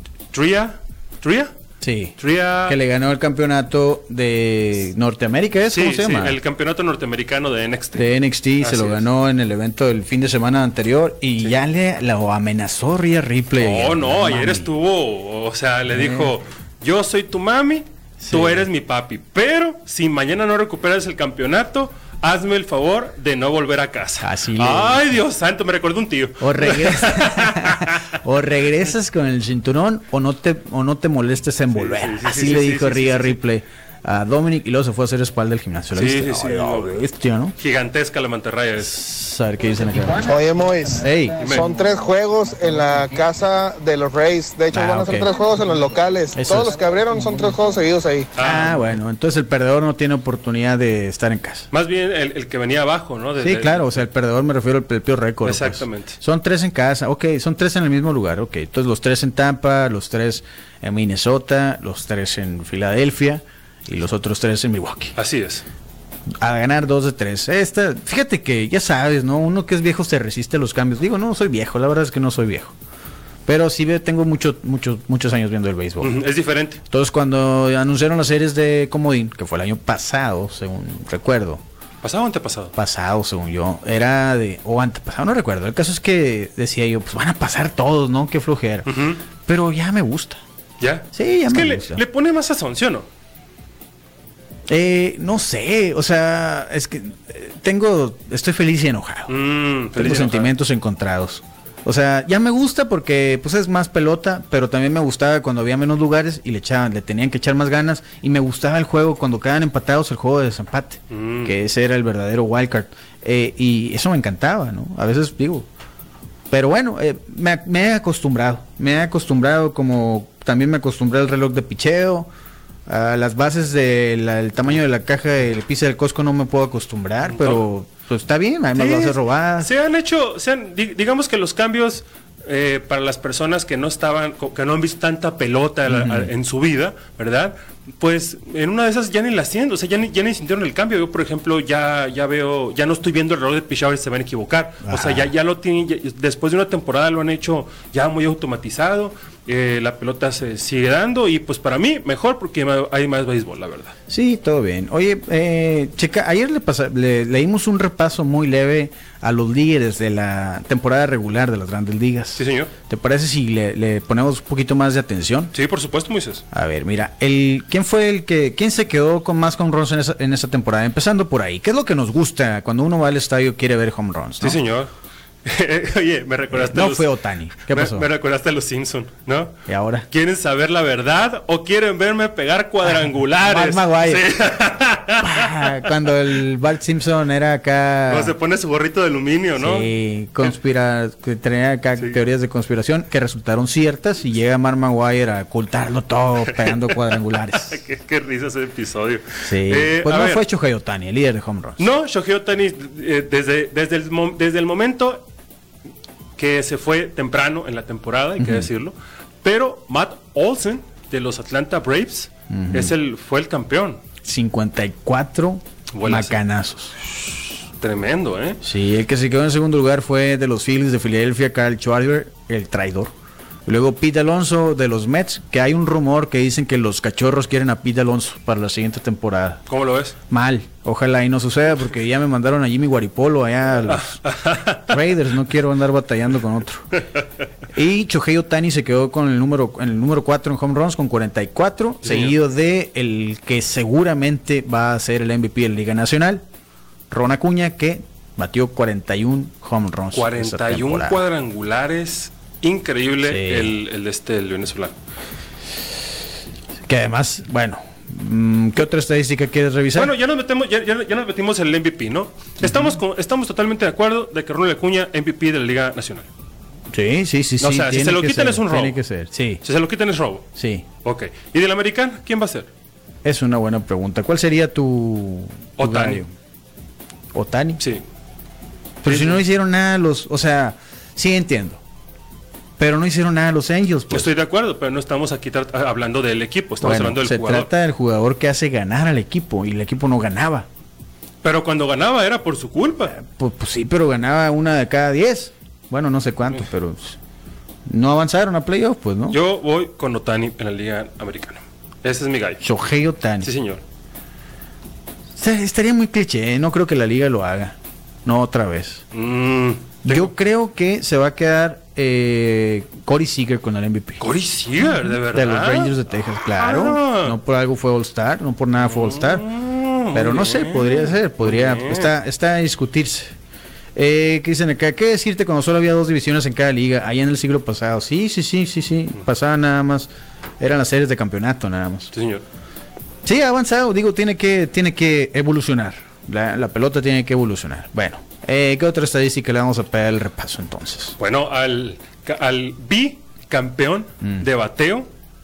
Tria. ¿Tria? Sí. Tria. Que le ganó el campeonato de Norteamérica, ¿es? sí, ¿Cómo se sí, llama? el campeonato norteamericano de NXT. De NXT, se Así lo es. ganó en el evento del fin de semana anterior y ya le lo amenazó Rhea Ripley. Oh, ayer, no, ayer mami. estuvo. O sea, le dijo: Yo soy tu mami, tú eres mi papi. Pero si mañana no recuperas el campeonato, hazme el favor de no volver a casa. Así le- Ay, Dios santo, me recuerdo un tío. O regresas, o regresas con el cinturón o no te, o no te molestes en volver. sí, sí, Así sí, le sí, dijo sí, sí, Rhea sí, sí. Ripley. a Dominic y luego se fue a hacer espalda del gimnasio. ¿La Sí, viste? sí, sí, Ay, la lo vi. bestia, ¿no? Gigantesca la mantarraya es. A ver qué dicen acá. Oye, Mois. Ey. Ah. Son tres juegos en la casa de los Rays. De hecho, Ah, van a ok. ser tres juegos en los locales. Eso Todos es. los que abrieron son tres juegos seguidos ahí. Ah, bueno, entonces el perdedor no tiene oportunidad de estar en casa. Más bien el, el que venía abajo, ¿no? De- Sí, de- claro, o sea, el perdedor me refiero al propio récord. pues. Exactamente. Son tres en casa, ok, son tres en el mismo lugar, ok. Entonces los tres en Tampa, los tres en Minnesota, los tres en Filadelfia y los otros tres en Milwaukee. Así es. A ganar dos de tres. Esta, fíjate que ya sabes, ¿no? Uno que es viejo se resiste a los cambios. Digo, no, no soy viejo, la verdad es que no soy viejo. Pero sí ve- tengo muchos, muchos, muchos años viendo el béisbol. Ujú, Es diferente. Entonces cuando anunciaron las series de Comodín, que fue el año pasado, según recuerdo, ¿Pasado o antepasado? pasado, según yo. Era de. O antepasado, no recuerdo. El caso es que decía yo, pues van a pasar todos, ¿no? Qué flojera. Ujú. Pero ya me gusta. ¿Ya? Sí, ya Es me que le, gusta. le pone más sazón, ¿sí o no? Eh, no sé, o sea, es que eh, tengo. Estoy feliz y enojado. Mm, tengo feliz y enojado. sentimientos encontrados. O sea, ya me gusta porque pues es más pelota, pero también me gustaba cuando había menos lugares y le echaban, le tenían que echar más ganas y me gustaba el juego cuando quedaban empatados el juego de desempate, Mm. que ese era el verdadero wildcard eh, y eso me encantaba, ¿no? A veces digo, pero bueno, eh, me, me he acostumbrado, me he acostumbrado como también me acostumbré al reloj de picheo, a las bases del tamaño de la caja del piso del Costco no me puedo acostumbrar, pero pues está bien, además Sí, lo haces robadas. Se han hecho, se han- di- digamos que los cambios eh, para las personas que no estaban, co- que no han visto tanta pelota la- a- en su vida, ¿verdad? Pues en una de esas ya ni la siento, o sea, ya ni, ya ni sintieron el cambio. Yo, por ejemplo, ya, ya veo, ya no estoy viendo el reloj de pichadores, se van a equivocar. O sea, ya, ya lo tienen, ya- después de una temporada lo han hecho ya muy automatizado. eh, la pelota se sigue dando y pues para mí mejor porque ma- hay más béisbol, la verdad. Sí, todo bien. Oye, eh, checa, ayer le, pasa- le leímos un repaso muy leve a los líderes de la temporada regular de las grandes ligas. Sí, señor. ¿Te parece si le, le ponemos un poquito más de atención? Sí, por supuesto, Moisés. A ver, mira, el, ¿quién fue el que, quién se quedó con más home runs en esa, en esa temporada? Empezando por ahí, ¿qué es lo que nos gusta cuando uno va al estadio quiere ver home runs? Sí, no? señor. Oye, me recordaste. No a fue Otani. ¿Qué me, pasó? me recordaste a los Simpson, ¿no? ¿Y ahora? ¿Quieren saber la verdad o quieren verme pegar cuadrangulares? Mark Maguire. Sí. Ah, Cuando el Bart Simpson era acá. Cuando se pone su gorrito de aluminio, ¿no? Sí, conspira, que tenía acá teorías de conspiración que resultaron ciertas y llega Mark Maguire a ocultarlo todo pegando cuadrangulares. qué, qué risa ese episodio. Sí, Eh, pues a no ver. fue Shohei Otani, el líder de home runs. No, Shohei Otani, eh, desde, desde, el, mom- desde el momento que se fue temprano en la temporada, hay que decirlo. Pero Matt Olsen, de los Atlanta Braves, es el, fue el campeón. 54 Buenas. macanazos. Tremendo, ¿eh? Sí, el que se quedó en segundo lugar fue de los Phillies de Filadelfia, Kyle Schwarber, el traidor. Luego Pete Alonso de los Mets, que hay un rumor que dicen que los cachorros quieren a Pete Alonso para la siguiente temporada. ¿Cómo lo ves? Mal, ojalá y no suceda porque ya me mandaron a Jimmy Guaripolo allá a los Raiders, no quiero andar batallando con otro. Y Chohei Otani se quedó con el número en el número 4 en home runs con 44, Sí, seguido de el que seguramente va a ser el MVP de la Liga Nacional, Ron Acuña que batió 41 home runs. esta 41 temporada. cuadrangulares. Increíble Sí. el, el este el venezolano. Que además, bueno, mm, ¿qué otra estadística quieres revisar? Bueno, ya nos metemos, ya, ya- ya nos metimos en el MVP, ¿no? Estamos con- estamos totalmente de acuerdo de que Ronald Acuña MVP de la Liga Nacional. sí, sí, sí, o sí, sea, si tiene se lo que quitan ser, es un robo. Tiene que ser. Sí, Si se lo quitan es robo. sí. Ok. ¿Y del americano quién va a ser? Es una buena pregunta. ¿Cuál sería tu, tu Otani. gallo? Otani. Sí. Pero si no hicieron nada los, o sea, sí entiendo. Pero no hicieron nada los Angels, pues. Estoy de acuerdo, pero no estamos aquí tra- hablando del equipo, estamos Bueno, hablando del se jugador. trata del jugador que hace ganar al equipo y el equipo no ganaba. Pero cuando ganaba era por su culpa. Pues, pues sí, pero ganaba una de cada diez. Bueno, no sé cuánto, pero pues, no avanzaron a playoff, pues, ¿no? Yo voy con Otani en la Liga Americana. Ese es mi gallo. Shohei Otani. Sí, señor. Estaría muy cliché, ¿eh? no creo que la liga lo haga. No otra vez. Mm. Yo creo que se va a quedar eh, Corey Seager con el MVP. Corey Seager, de verdad. De los Rangers de Texas, claro. Ah. No por algo fue All-Star, no por nada fue All-Star. Mm, Pero no muy sé, bien. podría ser, podría. Está, está a discutirse. Eh, ¿Qué dicen acá? ¿Qué decirte cuando solo había dos divisiones en cada liga? Allá en el siglo pasado. Sí, sí, sí, sí, sí. Pasaba nada más. Eran las series de campeonato nada más. Sí, señor. Sí, ha avanzado, digo, tiene que, tiene que evolucionar. La, la pelota tiene que evolucionar. Bueno, eh, ¿qué otra estadística le vamos a pegar el repaso entonces? Bueno, al, ca- al bicampeón Mm. de bateo,